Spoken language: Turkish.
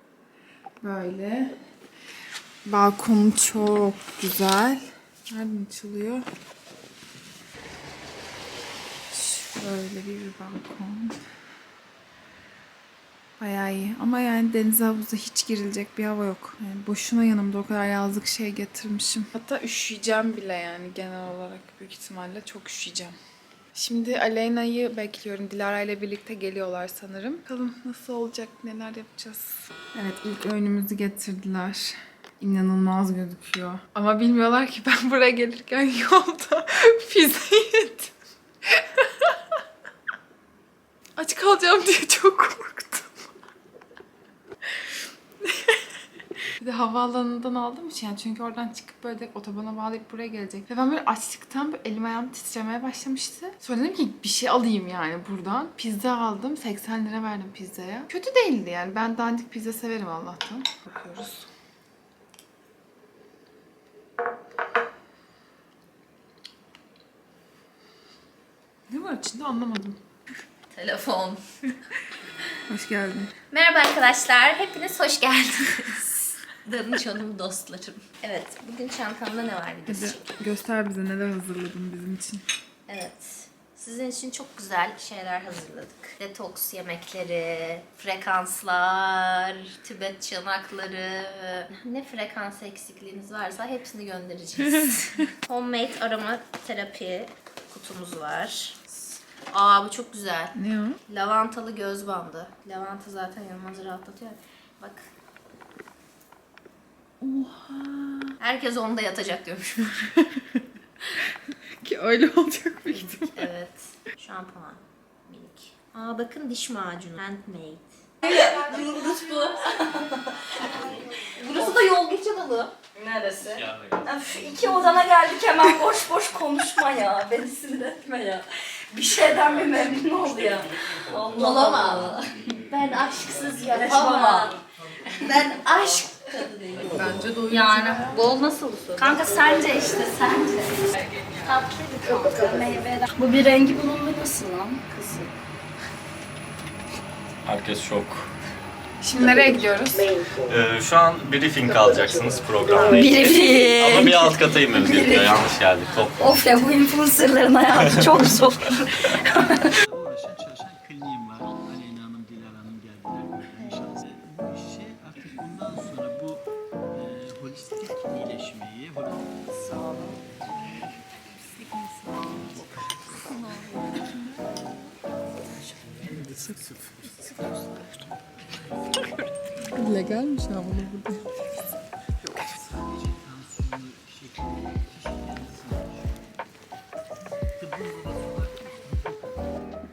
Böyle. Balkonu çok güzel. Nereden açılıyor? Şöyle bir balkon. Bayağı iyi. Ama yani deniz havuza hiç girilecek bir hava yok. Yani boşuna yanımda o kadar yazlık şey getirmişim. Hatta üşüyeceğim bile yani genel olarak büyük ihtimalle çok üşüyeceğim. Şimdi Aleyna'yı bekliyorum. Dilara ile birlikte geliyorlar sanırım. Bakalım nasıl olacak, neler yapacağız. Evet ilk öğünümüzü getirdiler. İnanılmaz gözüküyor. Ama bilmiyorlar ki ben buraya gelirken yolda pizza yedim. Aç kalacağım diye çok korktum. Bir de havaalanından aldığım için yani çünkü oradan çıkıp böyle otobana bağlayıp buraya gelecek. Ve ben böyle açlıktan böyle elim ayağım titremeye başlamıştı. Sonra dedim ki bir şey alayım yani buradan. Pizza aldım. 80 lira verdim pizzaya. Kötü değildi yani. Ben dandik pizza severim Allah'tan. Bakıyoruz. İçinde anlamadım. Telefon. Hoş geldin. Merhaba arkadaşlar, hepiniz hoş geldiniz. Danışanım dostlarım. Evet, bugün çantamda ne var videosu Hadi göster bize neler hazırladın bizim için. Evet, sizin için çok güzel şeyler hazırladık. Detoks yemekleri, frekanslar, Tibet çanakları, ne frekans eksikliğiniz varsa hepsini göndereceğiz. Homemade aroma terapi kutumuz var. Aa bu çok güzel. Ne o? Lavantalı göz bandı. Lavanta zaten yanmazı rahatlatıyor. Bak. Oha. Herkes onda yatacak diyormuş. Ki öyle olacak büyük ihtimal. evet. Şampuan. Minik. Aa bakın diş macunu. Handmade. Burası bu. Burası da yol geçen alı. Neresi? Öf, iki odana geldik hemen boş boş konuşma ya. Beni sinir etme ya. Bir şeyden bir memnun ol ya. Olamam. Ben aşksız Yapamam. Ben aşk. Bence doyurucu. Yani bol nasıl su? Kanka sence işte sence. Tatlı bir kanka meyve. Bu bir rengi bulundu nasıl lan kızım? Herkes şok. Şimdi nereye gidiyoruz? Ee, şu an briefing alacaksınız programda. Biri Ama bir alt kata inmemiz gerekiyor. Yanlış geldik. Top. Of ya bu influencerların hayatı çok zor. uğraşan çalışan kliniğim var. Aleyna Hanım, Dilara Hanım geldiler böyle inşallah. Bu işi artık bundan sonra bu e, holistik iyileşmeyi, holistik sağ olun. Legalmiş ha bunu burada.